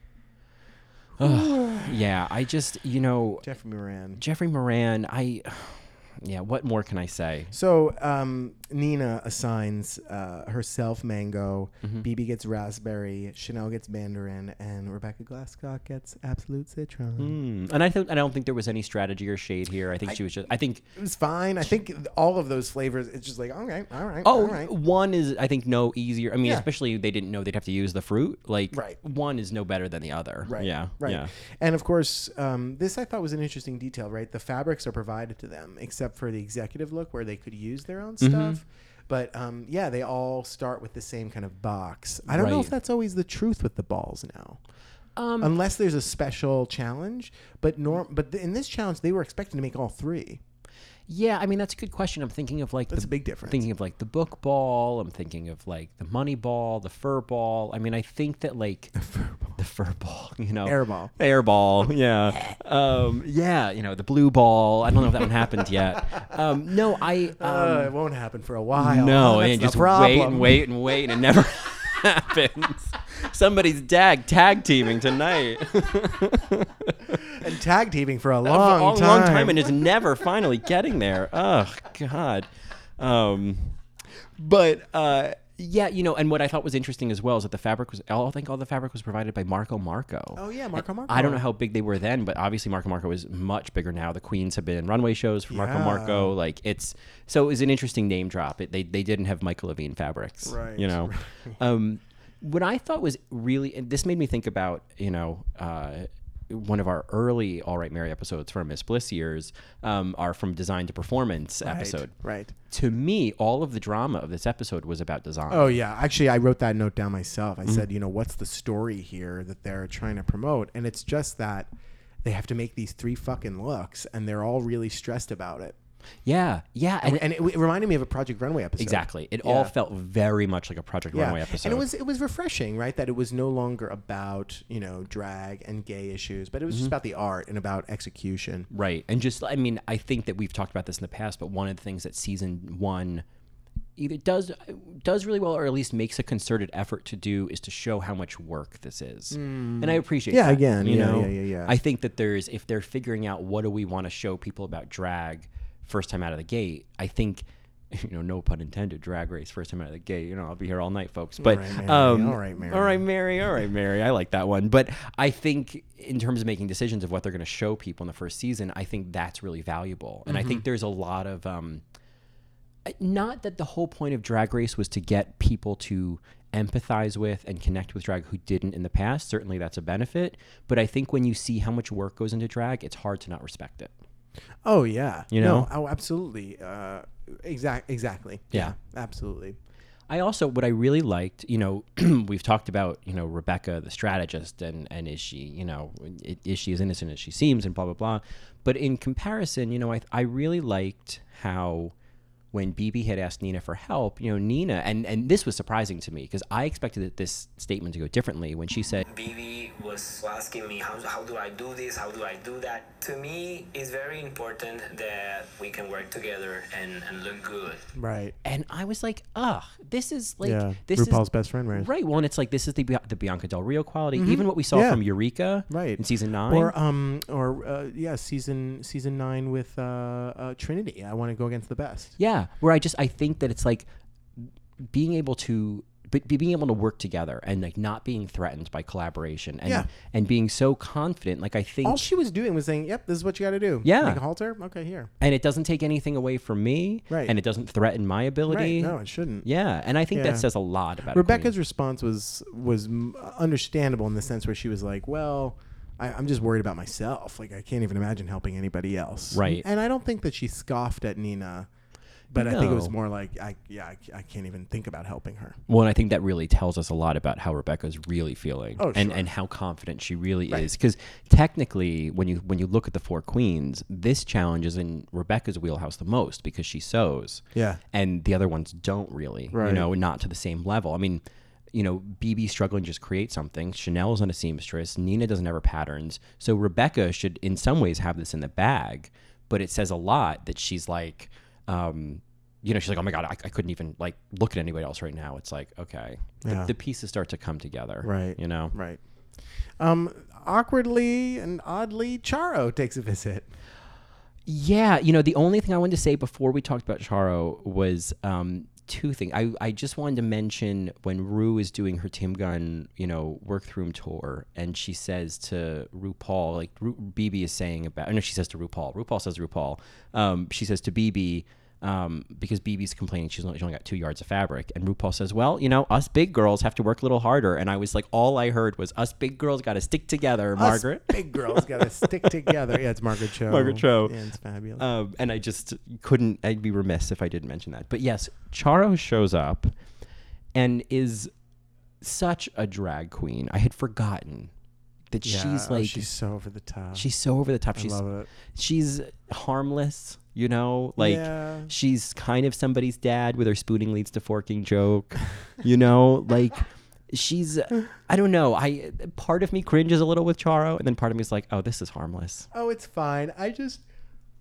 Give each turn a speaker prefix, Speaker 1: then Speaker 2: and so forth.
Speaker 1: yeah. I just, you know,
Speaker 2: Jeffrey Moran.
Speaker 1: Jeffrey Moran. I, yeah. What more can I say?
Speaker 2: So um, Nina assigns uh, herself mango, BB gets raspberry, Chanel gets mandarin, and Rebecca Glasscock gets absolute citron.
Speaker 1: Mm. And I think I don't think there was any strategy or shade here. I think she was just. I think.
Speaker 2: It was fine. I think all of those flavors. It's just like okay, all right,
Speaker 1: Oh,
Speaker 2: all right.
Speaker 1: one is I think no easier. I mean,
Speaker 2: Yeah.
Speaker 1: especially they didn't know they'd have to use the fruit. Like,
Speaker 2: Right.
Speaker 1: one is no better than the other.
Speaker 2: Right.
Speaker 1: Yeah.
Speaker 2: Right.
Speaker 1: Yeah.
Speaker 2: And of course, um, this I thought was an interesting detail, right? The fabrics are provided to them, except for the executive look where they could use their own
Speaker 1: Mm-hmm.
Speaker 2: stuff. But um, yeah, they all start with the same kind of box. I don't know
Speaker 1: Right.
Speaker 2: if
Speaker 1: Um,
Speaker 2: that's always the truth with the balls now. Unless there's a special challenge, but norm, but th- in this challenge they were expecting to make all three.
Speaker 1: Yeah. I mean, that's a good question. I'm thinking of like
Speaker 2: That's
Speaker 1: the
Speaker 2: a big difference.
Speaker 1: Thinking of like the book ball. I'm thinking of like the money ball, the fur ball. I mean, I think that like the fur ball, you know,
Speaker 2: Air ball.
Speaker 1: air ball. Yeah. um, yeah. You know, the blue ball. I don't know if that one happened yet. Um, no, I. Um,
Speaker 2: uh, it won't happen for a while.
Speaker 1: No,
Speaker 2: That's
Speaker 1: and
Speaker 2: the
Speaker 1: just wait
Speaker 2: problem.
Speaker 1: and wait and wait, and it never happens. Somebody's dag tag teaming tonight
Speaker 2: and tag teaming for a
Speaker 1: for a
Speaker 2: long,
Speaker 1: long,
Speaker 2: time.
Speaker 1: long time, and it's never finally getting there. Oh God. Um, but uh, yeah, you know, and what I thought was interesting as well is that the fabric was. I think all the fabric was provided by Marco Marco.
Speaker 2: oh yeah, Marco Marco.
Speaker 1: I don't know how big they were then, but obviously Marco Marco is much bigger now. The Queens have been in runway shows for Marco
Speaker 2: Yeah.
Speaker 1: Marco. Like it's so it was an interesting name drop. It, they they didn't have Michael Levine fabrics,
Speaker 2: Right,
Speaker 1: You know, um, what I thought was really, and this made me think about, you know, uh, one of our early All Right Mary episodes from Miss Bliss years, um, our From Design to Performance episode.
Speaker 2: Right.
Speaker 1: To me, all of the drama of this episode was about design.
Speaker 2: Oh yeah, actually, I wrote that note down myself. I
Speaker 1: Mm.
Speaker 2: said, you know, what's the story here that they're trying to promote? And it's just that they have to make these three fucking looks, and they're all really stressed about it.
Speaker 1: Yeah, yeah. And,
Speaker 2: And it, it reminded me of a Project Runway episode.
Speaker 1: exactly. It all felt very much like a Project Runway episode.
Speaker 2: And it was it was refreshing, right? That it was no longer about you know drag and gay issues, but it was
Speaker 1: Mm-hmm.
Speaker 2: just about the art and about execution.
Speaker 1: Right. And just, I mean, I think that we've talked about this in the past, but one of the things that season one either does does really well or at least makes a concerted effort to do is to show how much work this is. And I appreciate
Speaker 2: Yeah,
Speaker 1: that.
Speaker 2: again,
Speaker 1: you
Speaker 2: yeah,
Speaker 1: know,
Speaker 2: yeah, yeah, yeah.
Speaker 1: I think that there's if they're figuring out what do we want to show people about drag first time out of the gate, I think you know, no pun intended, drag race first time out of the gate. You know, I'll be here all night, folks. But
Speaker 2: right, Mary.
Speaker 1: um,
Speaker 2: All right, Mary.
Speaker 1: all right, Mary, all right, Mary. I like that one. But I think in terms of making decisions of what they're going to show people in the first season, I think that's really valuable. And
Speaker 2: Mm-hmm.
Speaker 1: I think there's a lot of um, not that the whole point of drag race was to get people to empathize with and connect with drag who didn't in the past certainly that's a benefit but i think when you see how much work goes into drag it's hard to not respect it
Speaker 2: Oh yeah, you
Speaker 1: know?
Speaker 2: oh absolutely, uh, exact exactly,
Speaker 1: Yeah.
Speaker 2: absolutely.
Speaker 1: I also what I really liked, you know, we've talked about you know Rebecca the strategist and and is she you know i- is she as innocent as she seems and blah blah blah, but in comparison, you know, I I really liked how when BB had asked Nina for help, you know, Nina and and this was surprising to me because I expected that this statement to go differently when she said,
Speaker 3: BB was asking me, how, how do I do this? How do I do that? To me, it's very important that we can work together and, and look good.
Speaker 2: Right.
Speaker 1: and I was like, ugh, this is like
Speaker 2: Yeah,
Speaker 1: this is
Speaker 2: RuPaul's Best Friend, right? Mm-hmm.
Speaker 1: Right. Well, and it's like this is the Bia- the Bianca Del Rio quality, even what we saw
Speaker 2: Yeah.
Speaker 1: from Eureka,
Speaker 2: Right
Speaker 1: in season nine,
Speaker 2: or um, or uh, yeah, season season nine with uh, uh, Trinity. I want to go against the best.
Speaker 1: Yeah, where I just I think that it's like being able to but be- being able to work together and like not being threatened by collaboration and
Speaker 2: Yeah.
Speaker 1: and being so confident. Like I think
Speaker 2: All she was doing was saying, "Yep, this is what you got to do."
Speaker 1: Yeah.
Speaker 2: like a halter. Okay, here.
Speaker 1: and it doesn't take anything away from me
Speaker 2: Right.
Speaker 1: and it doesn't threaten my ability.
Speaker 2: Right. No, it shouldn't.
Speaker 1: Yeah, and I think
Speaker 2: Yeah.
Speaker 1: that says a lot about a
Speaker 2: Rebecca's response was was m- understandable in the sense where she was like, "Well, I, I'm just worried about myself. Like, I can't even imagine helping anybody else."
Speaker 1: Right.
Speaker 2: And I don't think that she scoffed at Nina, but I think it was
Speaker 1: No.
Speaker 2: more like, "I yeah, I, c- I can't even think about helping her."
Speaker 1: Well, and I think that really tells us a lot about how Rebecca's really feeling
Speaker 2: Oh,
Speaker 1: and,
Speaker 2: sure.
Speaker 1: and how confident she really is. Because technically, when you when you look at the four queens, this challenge is in Rebecca's wheelhouse the most because she sews.
Speaker 2: Yeah.
Speaker 1: And the other ones don't really,
Speaker 2: Right.
Speaker 1: you know, not to the same level. I mean, you know, BB struggling to just create something. Chanel's not a seamstress. Nina doesn't have her patterns. So Rebecca should, in some ways, have this in the bag. But it says a lot that she's like, um, you know, she's like, oh my god, I, I couldn't even like look at anybody else right now. It's like, okay, the,
Speaker 2: Yeah.
Speaker 1: the pieces start to come together,
Speaker 2: Right.
Speaker 1: You know,
Speaker 2: Right. Um, awkwardly and oddly, Charo takes a visit.
Speaker 1: Yeah, you know, the only thing I wanted to say before we talked about Charo was um, two things. I, I just wanted to mention when Rue is doing her Tim Gun, you know, workroom tour, and she says to RuPaul, like Ru- BB is saying about, no, she says to RuPaul. RuPaul says to RuPaul. Um, she says to BB. Um, because BB's complaining she's only, she only got two yards of fabric, and RuPaul says, "Well, you know, us big girls have to work a little harder." And I was like, all I heard was, "Us big girls got to stick together,
Speaker 2: Us
Speaker 1: Margaret."
Speaker 2: big girls got to stick together. Yeah, it's Margaret Cho.
Speaker 1: Margaret Cho.
Speaker 2: Yeah, it's fabulous.
Speaker 1: Um, and I just couldn't. I'd be remiss if I didn't mention that. But yes, Charo shows up and is such a drag queen. I had forgotten that she's
Speaker 2: oh,
Speaker 1: like
Speaker 2: she's so over the top.
Speaker 1: she's so over the top.
Speaker 2: I
Speaker 1: she's
Speaker 2: love it.
Speaker 1: she's harmless. You know, like
Speaker 2: Yeah.
Speaker 1: she's kind of somebody's dad with her spooning leads to forking joke. You know, like she's I don't know. I part of me cringes a little with Charo, and then part of me is like, oh, this is harmless.
Speaker 2: oh, it's fine. I just,